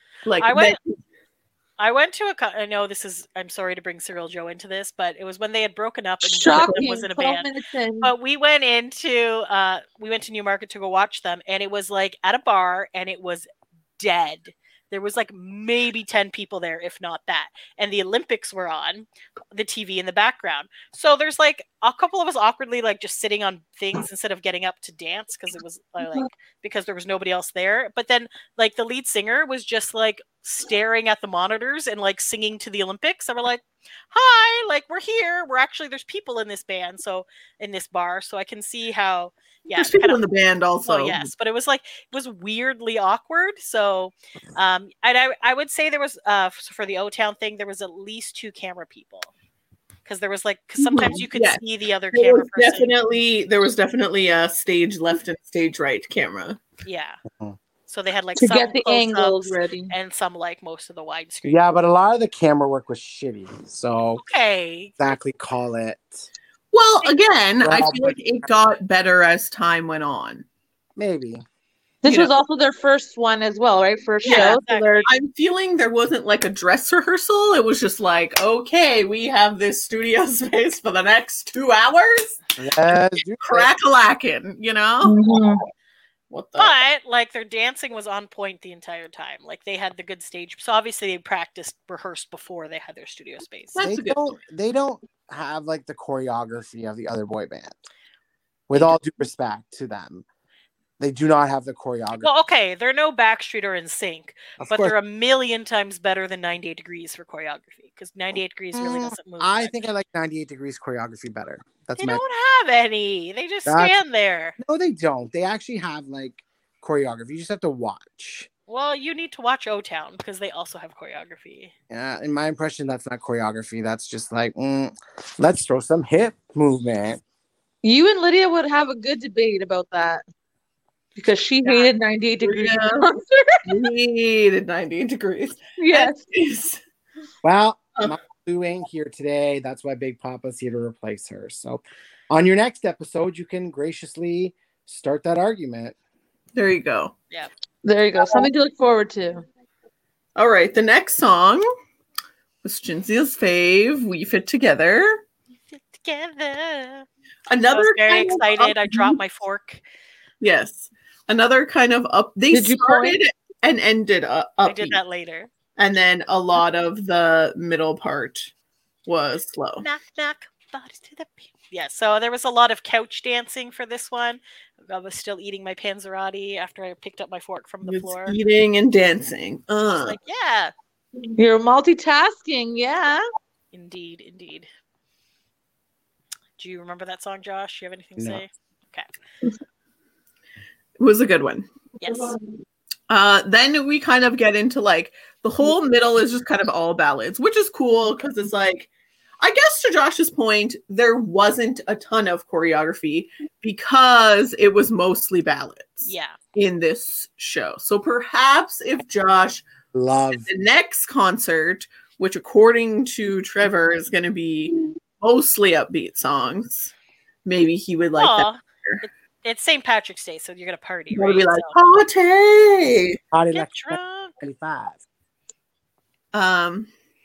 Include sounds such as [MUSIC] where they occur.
like I went- then- I went to a. co- I know this is. I'm sorry to bring Cyril Joe into this, but it was when they had broken up and one of them Shocking. was in a 12 band. minutes in. But we went into uh, we went to Newmarket to go watch them, and it was like at a bar, and it was dead. There was like maybe ten people there, if not that. And the Olympics were on the TV in the background, so there's like a couple of us awkwardly like just sitting on things instead of getting up to dance because it was uh, like because there was nobody else there. But then like the lead singer was just like staring at the monitors and like singing to the Olympics. And we're like, hi, like we're here. We're actually there's people in this band, so in this bar. So I can see how yeah, there's people kinda- in the band also well, yes, but it was like it was weirdly awkward. So, um, and I I would say there was uh f- for the O Town thing there was at least two camera people because there was like because sometimes you could Mm-hmm. yes. see the other there camera was person. definitely there was definitely a stage left and stage right camera Yeah, Mhm. so they had like to some get the close-ups angles ready. and some like most of the widescreen. yeah, but a lot of the camera work was shitty. So Okay, exactly call it well again i Well, feel like it got better as time went on maybe. This you was also their first one as well, right? First Yeah, show. exactly. So they're I'm feeling there wasn't like a dress [LAUGHS] rehearsal. It was just like, okay, we have this studio [LAUGHS] space for the next two hours. Let's do it. Crack a lacking, you know? Mm-hmm. What Uh, the? but like their dancing was on point the entire time. Like they had the good stage. So obviously they practiced, rehearsed before they had their studio space. That's they a good don't they don't have like the choreography of the other boy band. With all due respect to them, they do not have the choreography. Well, okay, they're no Backstreet or in sync, of but course, they're a million times better than 98 Degrees for choreography because 98 Degrees really Mm, doesn't move. I much. think I like 98 degrees choreography better. That's they my don't have any. They just That's- stand there. No, they don't. They actually have like choreography. You just have to watch. Well, you need to watch O Town because they also have choreography. Yeah, in my impression, that's not choreography. That's just like, mm, let's throw some hip movement. You and Lydia would have a good debate about that. because she Yeah. hated 98 degrees. Yeah. concert. Needed 98 [LAUGHS] degrees. [LAUGHS] yes. Yes. Well, Um. Mama Lou ain't here today. That's why Big Papa's here to replace her. So, on your next episode, you can graciously start that argument. There you go. There you go. Something to look forward to. All right, the next song was Jinziel's fave, We Fit Together. Together. I Another was very kind of excited. I upbeat- dropped my fork. Yes. Another kind of up they Did you started and ended up I did that later. and then a lot of the middle part was slow. Knock, knock, bodies to the. p- Yeah, so there was a lot of couch dancing for this one. I was still eating my panzerotti after I picked up my fork from the It's floor. eating and dancing. I was Uh, like, yeah, You're multitasking. Yeah. indeed, indeed. Do you remember that song, Josh? You have anything to No. say? it was a good one. Yes. Uh, then we kind of get into like the whole middle is just kind of all ballads, which is cool because it's like, I guess to Josh's point, there wasn't a ton of choreography because it was mostly ballads Yeah. in this show. So perhaps if Josh Love. at the next concert, which according to Trevor is going to be mostly upbeat songs, maybe he would like that. Aw, it- it's St. Patrick's Day, so you're going to party, He right? would be like, So, party. Party get like drunk. 25. Um